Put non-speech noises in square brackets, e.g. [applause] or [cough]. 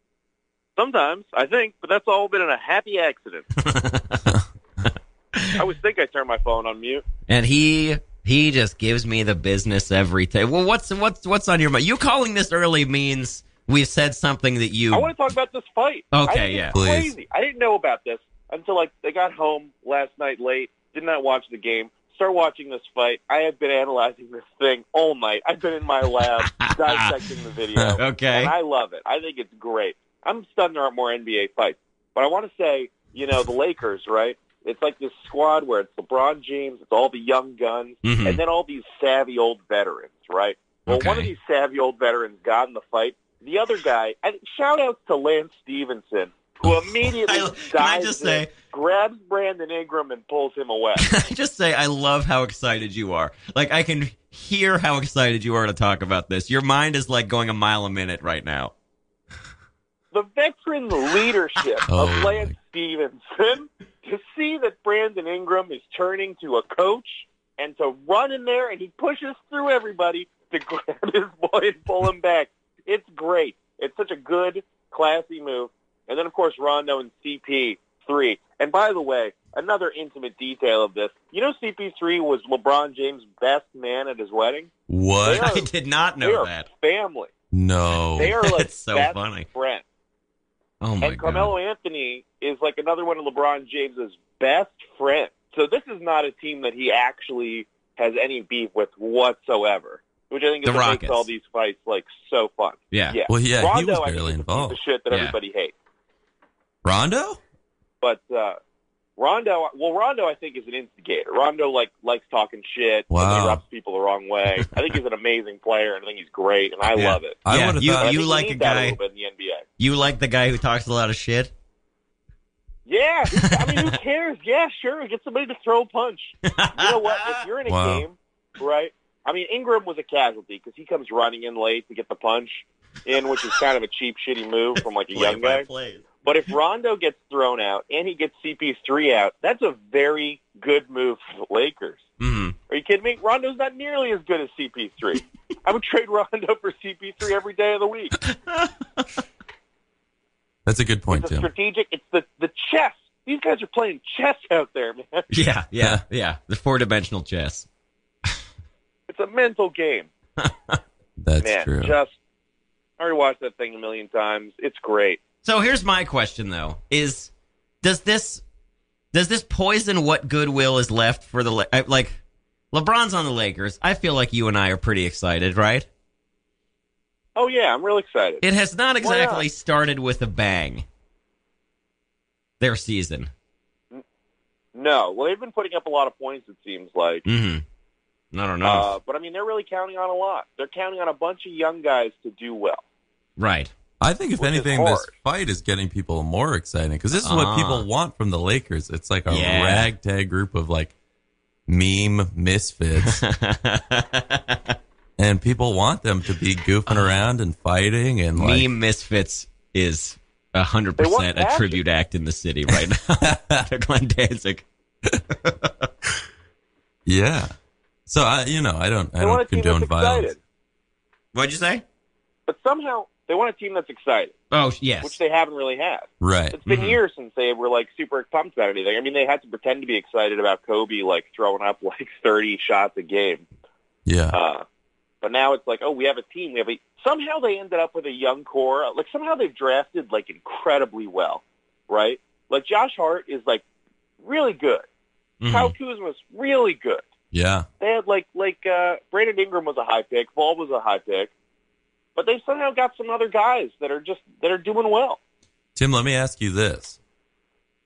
Sometimes, I think, but that's all been in a happy [laughs] accident. I always think I turn my phone on mute. And he he just gives me the business every day. Well, what's what's what's on your mind? You calling this early means we've said something that you. I want to talk about this fight. Okay, I think yeah. it's Please. Crazy. I didn't know about this until like I got home last night late. Did not watch the game. Start watching this fight. I have been analyzing this thing all night. I've been in my [laughs] lab dissecting the video. Okay. and I love it. I think it's great. I'm stunned there aren't more NBA fights, but I want to say, you know, the Lakers, right? It's like this squad where it's LeBron James, it's all the young guns, Mhm. and then all these savvy old veterans, right? Well, one of Okay. these savvy old veterans got in the fight. The other guy, and shout outs to Lance Stevenson, [laughs] who immediately dives can I just in, say- grabs Brandon Ingram and pulls him away. I [laughs] just say I love how excited you are. Like I can hear how excited you are to talk about this. Your mind is like going a mile a minute right now. [laughs] the veteran leadership Oh, of Lance Stevenson to see that Brandon Ingram is turning to a coach and to run in there and he pushes through everybody to [laughs] grab his boy and pull him back. It's great. It's such a good, classy move. And then of course Rondo and CP three. And by the way, another intimate detail of this. You know CP three was LeBron James' best man at his wedding? what? They are- I did not they know are that. Oh, Family. No. They are [laughs] like That's so best funny. friends Oh my and Carmelo Anthony is like another one of LeBron James's best friends. So this is not a team that he actually has any beef with whatsoever, which I think is The what Rockets. makes all these fights like so fun. Yeah. yeah. Well, yeah, he Rondo, was I think, barely is a piece of involved. shit that Yeah. everybody hates, Rondo? but uh, Rondo, well, Rondo, I think is an instigator. Rondo like likes talking shit. And Wow. he rubs people the wrong way. I think he's an amazing player, and I think he's great, and [laughs] I Yeah. love it. I Yeah, would've you- thought- But I you think we like a need that guy- a little bit in the NBA. You like the guy who talks a lot of shit? Yeah, who- I mean, who cares? Yeah, sure, get somebody to throw a punch. You know what? If you're in a Wow. game, right? I mean, Ingram was a casualty because he comes running in late to get the punch in, which is kind of a cheap, shitty move from like a young guy. But if Rondo gets thrown out and he gets CP3 out, that's a very good move for the Lakers. hmm Are you kidding me? Rondo's not nearly as good as CP3. I would trade Rondo for CP3 every day of the week. That's a good point, It's a Tim. strategic. It's the the chess. These guys are playing chess out there, man. [laughs] Yeah, yeah, yeah. The four dimensional chess. It's a mental game. That's Man, true. just I already watched that thing a million times. It's great. So here's my question though: Is does this does this poison what goodwill is left for the La- I- like? LeBron's on the Lakers. I feel like you and I are pretty excited, right? Oh yeah, I'm real excited. It has not Why not? exactly started with a bang. Their season. No, well they've been putting up a lot of points. It seems like, Mm, Mm-hmm. I don't know. uh, but I mean they're really counting on a lot. They're counting on a bunch of young guys to do well. [laughs] right. I think, if which is anything, this hard. fight is getting people more excited because this is what Ah. people want from the Lakers. It's like a Yeah. ragtag group of like meme [laughs] misfits, and people want them to be goofing around and fighting and like. Meme Misfits is hundred They want percent a action. tribute act in the city right now [laughs] to Glenn Danzig. Yeah. So I, you know, I don't, I they want don't a team condone that's violence. excited. What'd you say? But somehow they want a team that's excited. Oh yes, which they haven't really had. Right. Mm-hmm. It's been years since they were like super pumped about anything. I mean, they had to pretend to be excited about Kobe like throwing up [laughs] like thirty shots a game. Yeah. Uh, but now it's like, oh, we have a team. We have a somehow they ended up with a young core. Uh, Like somehow they've drafted like incredibly well, right? Like Josh Hart is like really good. Mhm. Kyle Kuzma's really good. Yeah. They had like like uh, Brandon Ingram was a high pick, Ball was a high pick, but they've somehow got some other guys that are just that are doing well. Tim, let me ask you this.